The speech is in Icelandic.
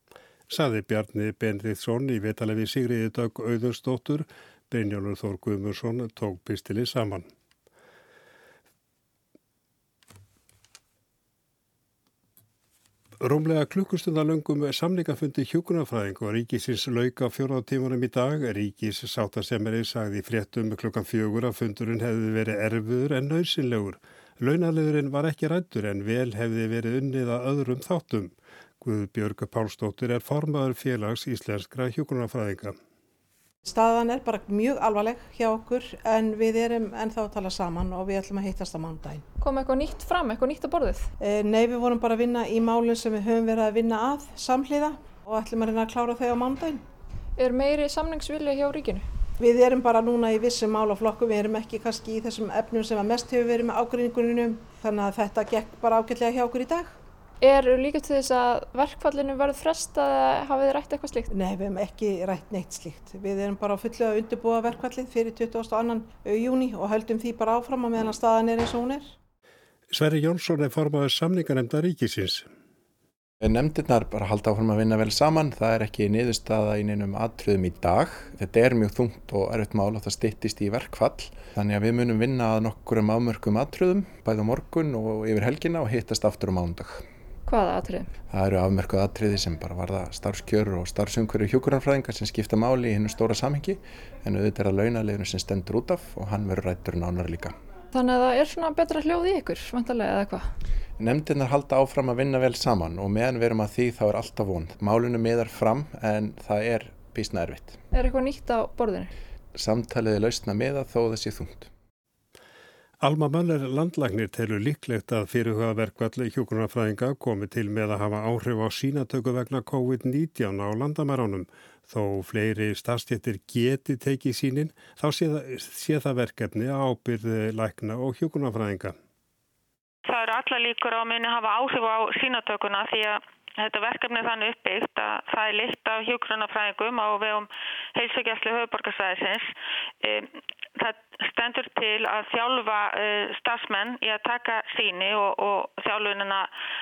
Saði Bjarni Benriðsson í vitalefi Sigriði Dögg Auðurstóttur, Brynjólfur Þór Guðmursson tók pistilið saman. Rómlega klukkustundalöngum samlingafundi hjókunarfræðing og ríkisins lauka fjóraðtímanum í dag. Ríkis sáttasemmerið sagði fréttum klukkan fjögur að fundurinn hefði verið erfiður en nöysinlegur. Launaleðurinn var ekki rættur en vel hefði verið unnið að öðrum þáttum. Guðbjörg Pálsdóttir er formaður félags íslenskra hjókunarfræðinga. Staðan er bara mjög alvarleg hjá okkur en við erum ennþá að tala saman og við ætlum að hittast á mándaginn. Kom eitthvað nýtt fram, eitthvað nýtt á borðið? E, nei, við vorum bara að vinna í málinn sem við höfum verið að vinna að samhliða og ætlum að reyna að klára þau á mándaginn. Er meiri samningsvilja hjá ríkinu? Við erum bara núna í vissum málaflokku, við erum ekki kannski í þessum efnum sem að mest hefur verið með ágrinningunum þannig að þetta gekk bara ágætlega hjá okkur í dag. Er líka til þess að verkfallinu verður frest að hafið rætt eitthvað slíkt? Nei, við hefum ekki rætt neitt slíkt. Við erum bara fullu að undirbúa verkfallið fyrir 22. júni og höldum því bara áfram að meðan að staðan er eins og hún er. Sverri Jónsson er formaður samningarnemnda ríkisins. Nemndirnar bara halda áfram að vinna vel saman, það er ekki niðurstaða í neinum atriðum í dag. Þetta er mjög þungt og erfitt mál og það stittist í verkfall. Þannig að við munum vinna að nokkurum afmörkum atriðum, bæða Hvaða atriðum? Það eru afmörkuð atriði sem bara varða starfskjör og starfsumhverju hjókurannfræðingar sem skipta máli í hennu stóra samhengi en auðvitað er að launaleginu sem stendur út af og hann verður rættur nánar líka. Þannig að það er svona betra hljóð í ykkur, vantarlega eða hvað? Nemndirnar halda áfram að vinna vel saman og meðan við erum að því þá er alltaf von. Málunum miðar fram en það er bísna erfitt. Er eitthvað nýtt á borðinu? Samtalið er lausna miða þó þessi þungt. Alma Möller landlagnir telur líklegt að fyrirhuga verkvalli hjókunarfræðinga komi til með að hafa áhrif á sínatöku vegna COVID-19 á landamæránum. Þó fleiri stafstjættir geti tekið sínin þá sé það, sé það verkefni að ábyrði lækna og hjókunarfræðinga. Það eru alla líkur á að muni hafa áhrif á sínatökuna því að Þetta verkefni er þannig uppbyggt að það er litt af hjógrunafræðingum á vegum heilsugjastlu höfuborgarsvæðisins. Það stendur til að þjálfa starfsmenn í að taka síni og, og þjálfunina